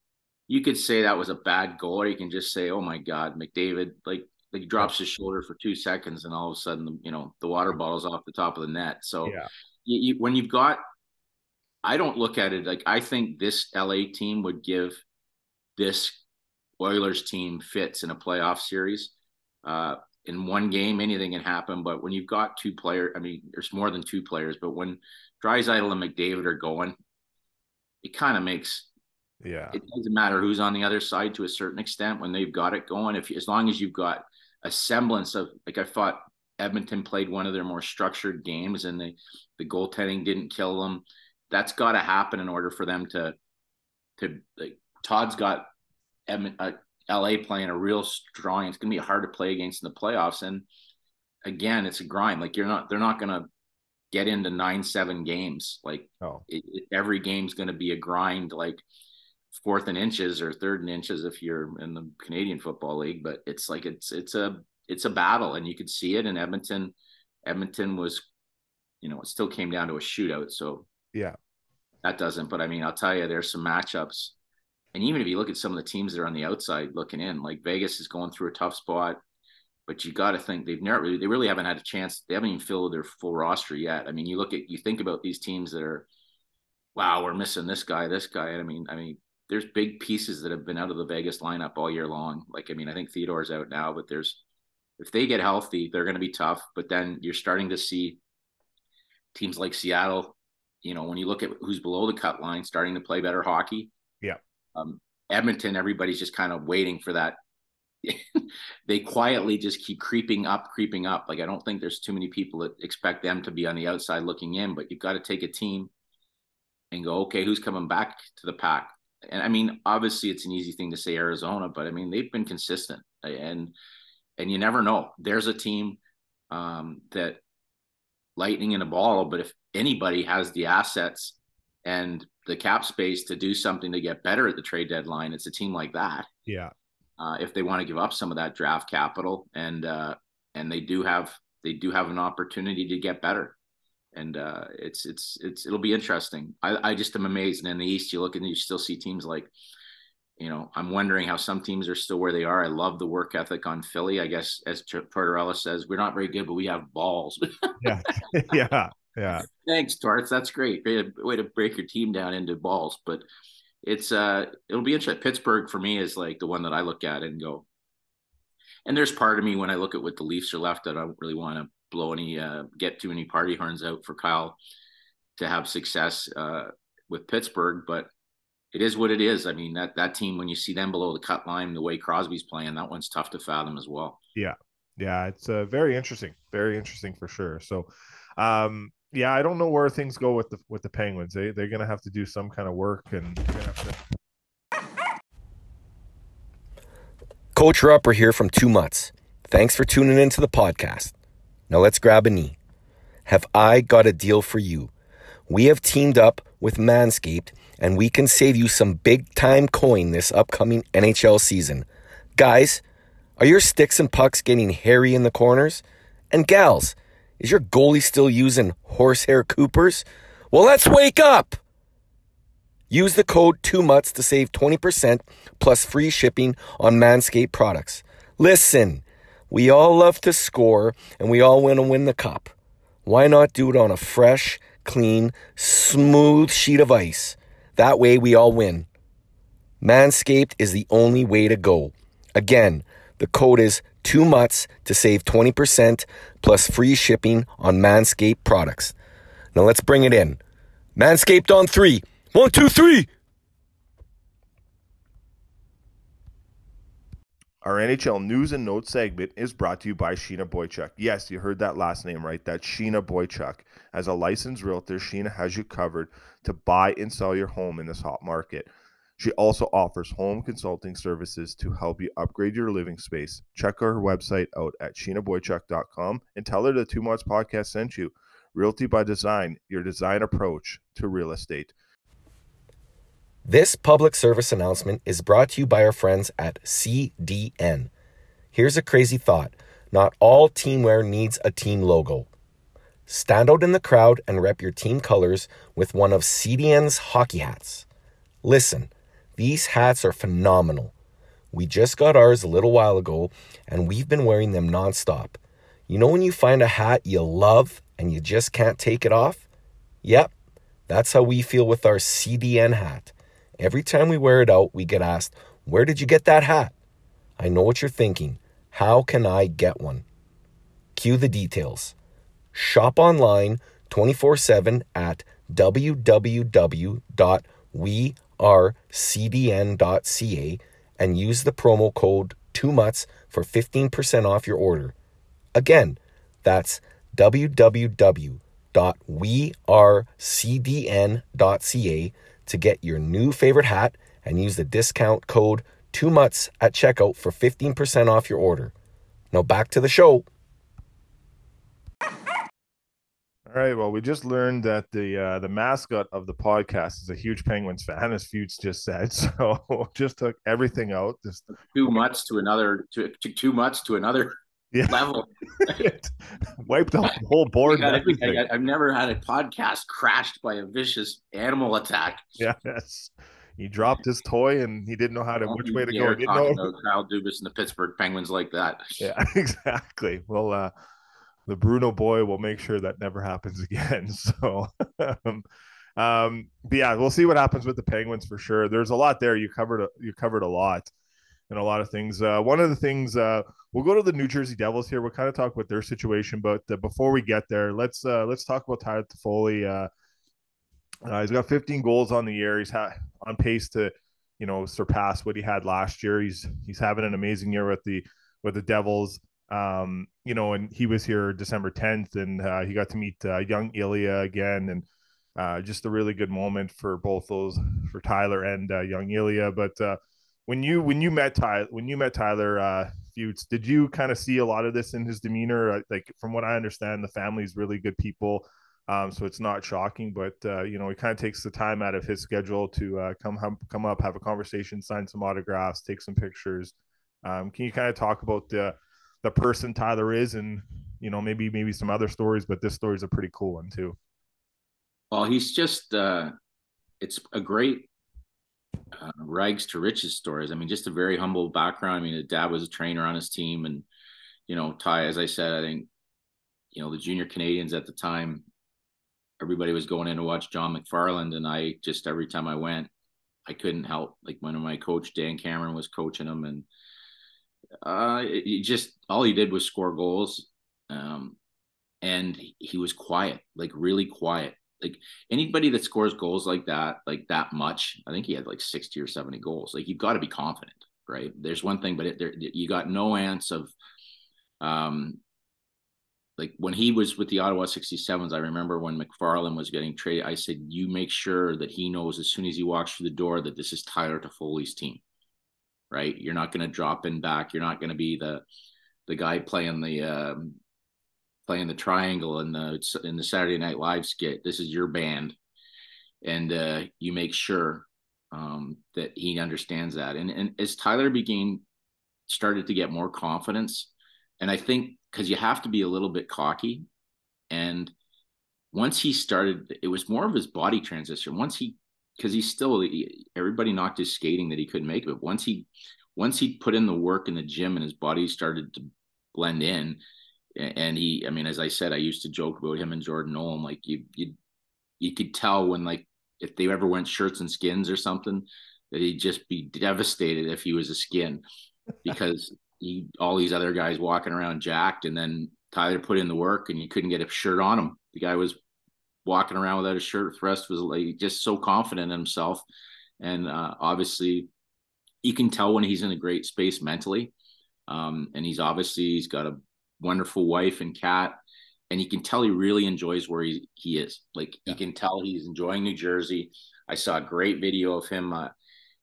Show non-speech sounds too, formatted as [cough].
you could say that was a bad goal, or you can just say, "Oh my God, McDavid!" Like like he drops his shoulder for two seconds, and all of a sudden, you know, the water bottle's off the top of the net. So, yeah, you, you, when you've got, I don't look at it like I think this LA team would give this Oilers team fits in a playoff series. Uh, in one game, anything can happen. But when you've got two players, I mean, there's more than two players, but when Draisaitl and McDavid are going, it kind of makes yeah. It doesn't matter who's on the other side to a certain extent when they've got it going. If as long as you've got a semblance of like I thought Edmonton played one of their more structured games and the the goaltending didn't kill them. That's got to happen in order for them to to like Todd's got Edmont, uh, LA playing a real strong. It's going to be hard to play against in the playoffs. And again, it's a grind. Like you're not, they're not going to get into nine, seven games. Like oh. it, it, every game's going to be a grind, like fourth and inches or third and inches if you're in the Canadian Football League. But it's like it's it's a it's a battle, and you could see it in Edmonton. Edmonton was, you know, it still came down to a shootout. So yeah, that doesn't. But I mean, I'll tell you, there's some matchups and even if you look at some of the teams that are on the outside looking in, like Vegas is going through a tough spot, but you got to think they've never really, they really haven't had a chance. They haven't even filled their full roster yet. I mean, you look at, you think about these teams that are, wow, we're missing this guy, this guy. I mean, I mean, there's big pieces that have been out of the Vegas lineup all year long. Like, I mean, I think Theodore's out now, but there's, if they get healthy, they're going to be tough. But then you're starting to see teams like Seattle, you know, when you look at who's below the cut line, starting to play better hockey. Um, Edmonton, everybody's just kind of waiting for that. [laughs] they quietly just keep creeping up, creeping up. Like I don't think there's too many people that expect them to be on the outside looking in, but you've got to take a team and go, okay, who's coming back to the pack? And I mean, obviously it's an easy thing to say Arizona, but I mean they've been consistent and and you never know. There's a team um, that lightning in a bottle, but if anybody has the assets and the cap space to do something to get better at the trade deadline, it's a team like that. Yeah. Uh, if they want to give up some of that draft capital and uh, and they do have they do have an opportunity to get better. And uh, it's it's it's it'll be interesting. I, I just am amazed. And in the East, you look and you still see teams like you know, I'm wondering how some teams are still where they are. I love the work ethic on Philly. I guess, as Tortorella says, we're not very good, but we have balls. [laughs] yeah, [laughs] yeah, yeah. Thanks, Torts. That's great. To, way to break your team down into balls. But it's uh, it'll be interesting. Pittsburgh for me is like the one that I look at and go. And there's part of me when I look at what the Leafs are left that I don't really want to blow any, uh, get too many party horns out for Kyle to have success uh, with Pittsburgh, but it is what it is. I mean, that that team when you see them below the cut line, the way Crosby's playing, that one's tough to fathom as well. Yeah, yeah, it's uh, very interesting, very interesting for sure. So, um, yeah, I don't know where things go with the with the Penguins. They they're gonna have to do some kind of work and. To... Coach Rupper here from Two Mutts. Thanks for tuning into the podcast. Now let's grab a knee. Have I got a deal for you? We have teamed up with Manscaped and we can save you some big time coin this upcoming NHL season. Guys, are your sticks and pucks getting hairy in the corners? And gals, is your goalie still using horsehair coopers? Well, let's wake up! Use the code 2MUTS to save 20% plus free shipping on Manscaped products. Listen, we all love to score and we all want to win the cup. Why not do it on a fresh, clean, smooth sheet of ice? That way we all win. Manscaped is the only way to go. Again, the code is 2MUTS to save 20% plus free shipping on Manscaped products. Now let's bring it in. Manscaped on three. One, two, three. Our NHL news and notes segment is brought to you by Sheena Boychuk. Yes, you heard that last name right. That's Sheena Boychuk. As a licensed realtor, Sheena has you covered to buy and sell your home in this hot market. She also offers home consulting services to help you upgrade your living space. Check her website out at sheenaboychuk.com and tell her the Two Mutts podcast sent you. Realty by Design, your design approach to real estate. This public service announcement is brought to you by our friends at CDN. Here's a crazy thought not all teamwear needs a team logo. Stand out in the crowd and rep your team colors with one of CDN's hockey hats. Listen, these hats are phenomenal. We just got ours a little while ago and we've been wearing them nonstop. You know when you find a hat you love and you just can't take it off? Yep, that's how we feel with our CDN hat. Every time we wear it out, we get asked, Where did you get that hat? I know what you're thinking. How can I get one? Cue the details. Shop online 24 7 at www.wearecdn.ca and use the promo code 2MUTS for 15% off your order. Again, that's www.wearecdn.ca to get your new favorite hat and use the discount code 2MUTS at checkout for 15% off your order. Now back to the show. All right. Well, we just learned that the uh, the mascot of the podcast is a huge Penguins fan, as Futes just said. [laughs] So just took everything out. Just two mutts to another, to, to two mutts to another [laughs] yeah. level. [laughs] wiped the whole board. I, have never had a podcast crashed by a vicious animal attack. Yeah, Yes. He dropped his toy and he didn't know how to which way to go. Didn't know. Kyle Dubas and the Pittsburgh Penguins like that. Yeah, exactly. Well, uh, the Bruno boy will make sure that never happens [laughs] again. So, um, um, but yeah, we'll see what happens with the Penguins for sure. There's a lot there. You covered a, you covered a lot and a lot of things. Uh, one of the things uh, we'll go to the New Jersey Devils here. We'll kind of talk about their situation, but uh, before we get there, let's uh, let's talk about Tyler Toffoli. Uh, uh, he's got 15 goals on the year. He's ha- on pace to, you know, surpass what he had last year. He's he's having an amazing year with the with the Devils. Um, you know, and he was here December 10th, and uh, he got to meet uh, young Ilya again, and uh, just a really good moment for both those for Tyler and uh, young Ilya. But uh, when you when you met Tyler when you met Tyler uh, Futes, did you kind of see a lot of this in his demeanor? Like from what I understand, the family's really good people, um, so it's not shocking. But you know, he kind of takes the time out of his schedule to come come up, have a conversation, sign some autographs, take some pictures. Um, can you kind of talk about the the person Tyler is, and you know, maybe maybe some other stories, but this story is a pretty cool one too. Well, he's just uh, it's a great uh, rags to riches stories. I mean, just a very humble background. I mean, his dad was a trainer on his team, and you know, Ty, as I said, I think you know the junior Canadians at the time, everybody was going in to watch John McFarland, and I just every time I went, I couldn't help. Like when my coach Dan Cameron was coaching him, and uh, it, just all he did was score goals, um, and he was quiet, like really quiet like anybody that scores goals like that, like that much, I think he had like 60 or 70 goals. Like you've got to be confident, right? There's one thing, but it, there, you got no ants of, um, like when he was with the Ottawa 67s, I remember when McFarland was getting traded, I said, you make sure that he knows as soon as he walks through the door that this is Tyler Toffoli's team, right? You're not going to drop in back. You're not going to be the, the guy playing the, um, playing the triangle in the in the Saturday Night Live skit. This is your band, and uh, you make sure um, that he understands that. And and as Tyler began started to get more confidence, and I think because you have to be a little bit cocky, and once he started, it was more of his body transition. Once he because he's still everybody knocked his skating that he couldn't make. But once he once he put in the work in the gym and his body started to blend in, and he i mean as i said i used to joke about him and jordan Nolan. like you you you could tell when like if they ever went shirts and skins or something that he'd just be devastated if he was a skin [laughs] because he all these other guys walking around jacked and then tyler put in the work and you couldn't get a shirt on him the guy was walking around without a shirt the rest was like just so confident in himself. And uh, obviously you can tell when he's in a great space mentally. Um, and he's obviously he's got a wonderful wife and cat and you can tell he really enjoys where he, he is. Like yeah. you can tell he's enjoying new jersey. I saw a great video of him uh,